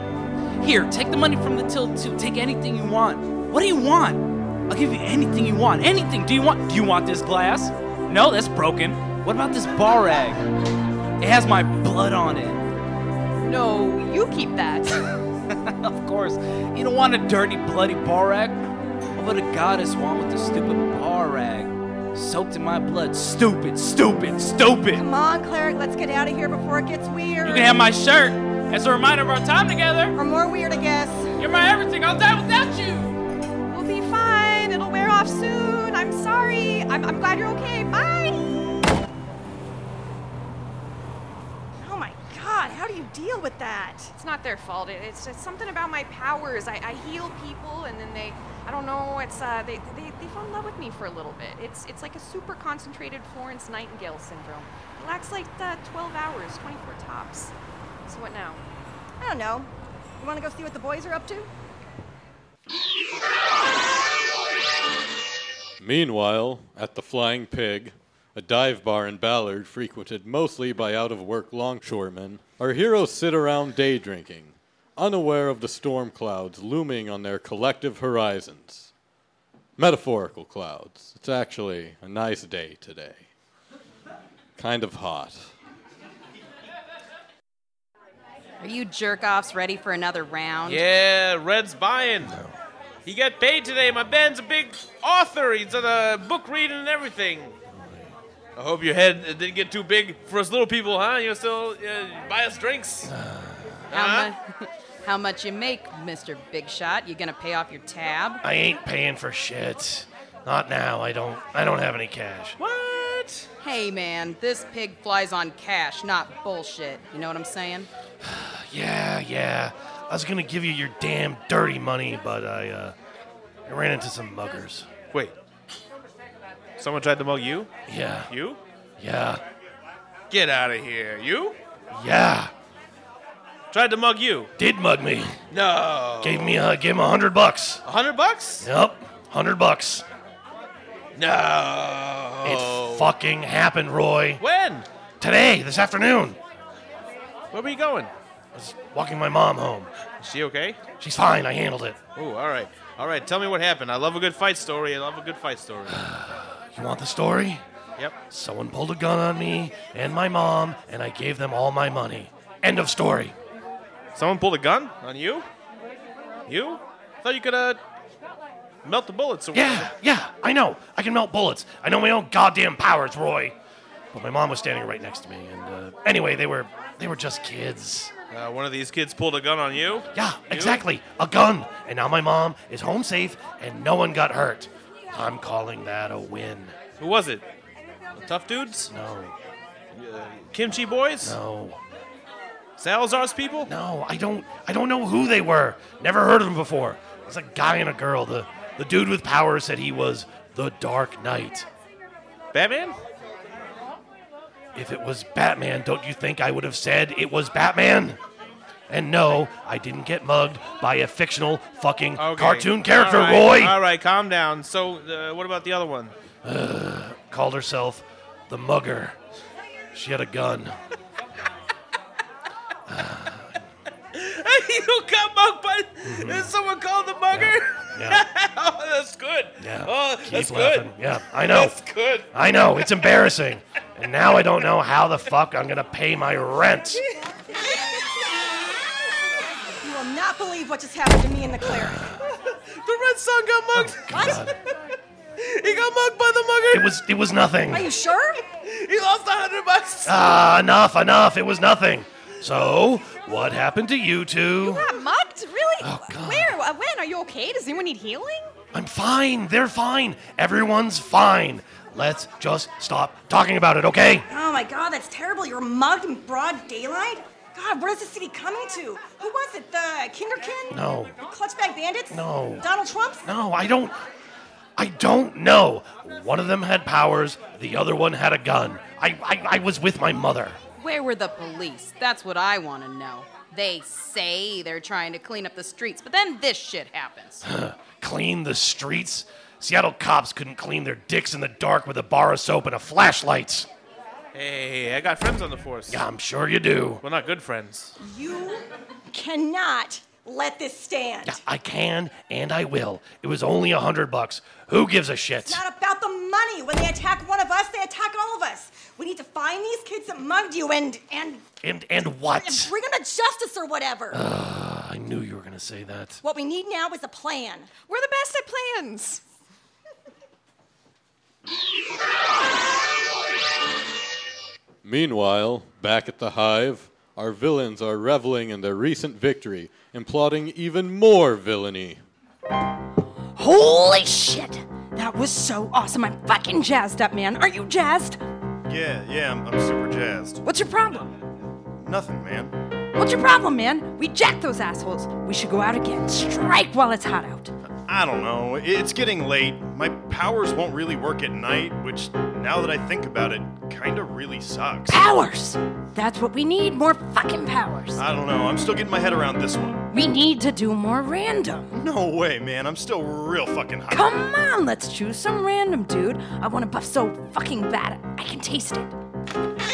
Here, take the money from the till too. Take anything you want. What do you want? I'll give you anything you want. Anything. Do you want? Do you want this glass? No, that's broken. What about this bar rag? It has my blood on it. No, you keep that. of course. You don't want a dirty, bloody bar rag. What would a goddess want with this stupid bar rag? Soaked in my blood. Stupid, stupid, stupid. Come on, Cleric, let's get out of here before it gets weird. You can have my shirt as a reminder of our time together. Or more weird, I guess. You're my everything. I'll die without you. We'll be fine. It'll wear off soon. I'm sorry. I'm, I'm glad you're okay. Bye. Oh my god, how do you deal with that? It's not their fault. It, it's, it's something about my powers. I, I heal people, and then they, I don't know. It's uh, they, they, they fall in love with me for a little bit. It's it's like a super concentrated Florence Nightingale syndrome. It lasts like uh, 12 hours, 24 tops. So what now? I don't know. You wanna go see what the boys are up to? Meanwhile, at the Flying Pig, a dive bar in Ballard frequented mostly by out of work longshoremen, our heroes sit around day drinking, unaware of the storm clouds looming on their collective horizons. Metaphorical clouds. It's actually a nice day today. Kind of hot. Are you jerk offs ready for another round? Yeah, Red's buying. He got paid today. My man's a big author. He's done a book reading and everything. I hope your head uh, didn't get too big for us little people, huh? You'll still uh, buy us drinks. How, mu- how much you make, Mr. Big Shot? You gonna pay off your tab? I ain't paying for shit. Not now. I don't. I don't have any cash. What? Hey man, this pig flies on cash, not bullshit. You know what I'm saying? Yeah, yeah. I was gonna give you your damn dirty money, but I, uh, I ran into some muggers. Wait. Someone tried to mug you? Yeah. You? Yeah. Get out of here. You? Yeah. Tried to mug you? Did mug me. No. Gave me a gave him a hundred bucks. A hundred bucks? Yep, hundred bucks. No. It fucking happened, Roy. When? Today, this afternoon. Where were you going? I was walking my mom home. Is she okay? She's fine. I handled it. Oh, all right. All right, tell me what happened. I love a good fight story. I love a good fight story. You want the story? Yep. Someone pulled a gun on me and my mom, and I gave them all my money. End of story. Someone pulled a gun on you? You? Thought you could uh, melt the bullets. or- Yeah, yeah, I know. I can melt bullets. I know my own goddamn powers, Roy. But my mom was standing right next to me, and uh, anyway, they were they were just kids. Uh, one of these kids pulled a gun on you? Yeah, exactly, a gun. And now my mom is home safe, and no one got hurt. I'm calling that a win. Who was it? The tough dudes? No, Kimchi boys? no, Salazar's people? no. I don't I don't know who they were. Never heard of them before. It was a guy and a girl. The the dude with power said he was the Dark Knight. Batman? If it was Batman, don't you think I would have said it was Batman? And no, I didn't get mugged by a fictional fucking Okay. cartoon character, All right, Roy. All right, calm down. So, uh, what about the other one? Called herself the Mugger. She had a gun. you got mugged by. Is someone called the mugger? Mm-hmm. Yeah. oh, that's good. Yeah. Oh, Keep that's laughing. good. Yeah, I know. That's good. I know. It's embarrassing. and now I don't know how the fuck I'm gonna pay my rent. You will not believe what just happened to me and the cleric. the red son got mugged. what? he got mugged by the mugger. Oh, It was it was nothing. Are you sure? he lost a hundred bucks. Ah, enough, enough. It was nothing. So, what happened to you two? Got mugged? Really? Oh, Where? Uh, When? Are you okay? Does anyone need healing? I'm fine. They're fine. Everyone's fine. Let's just stop talking about it, okay? Oh my god, that's terrible. You were mugged in broad daylight? God, what is the city coming to? Who was it? The Kinderkin? No. The Clutchback Bandits? No. Donald Trump's? No, I don't. I don't know. One of them had powers, the other one had a gun. I, I, I was with my mother. Where were the police? That's what I want to know. They say they're trying to clean up the streets, but then this shit happens. clean the streets? Seattle cops couldn't clean their dicks in the dark with a bar of soap and a flashlight. Hey, I got friends on the force. Yeah, I'm sure you do. Well, not good friends. You cannot let this stand. I can and I will. It was only a hundred bucks. Who gives a shit? It's not about the money. When they attack one of us, they attack all of us. We need to find these kids that mugged you and and And and what? and bring them to justice or whatever. Ugh, I knew you were gonna say that. What we need now is a plan. We're the best at plans. Meanwhile, back at the hive, our villains are reveling in their recent victory and plotting even more villainy. Holy shit! That was so awesome. I'm fucking jazzed up, man. Are you jazzed? Yeah, yeah, I'm, I'm super jazzed. What's your problem? Nothing, man. What's your problem, man? We jacked those assholes. We should go out again. Strike while it's hot out. I don't know. It- It's getting late. My powers won't really work at night, which, now that I think about it, kinda really sucks. Powers! That's what we need more fucking powers. I don't know. I'm still getting my head around this one. We need to do more random. No way, man. I'm still real fucking high. Come on, let's choose some random dude. I want a buff so fucking bad I can taste it.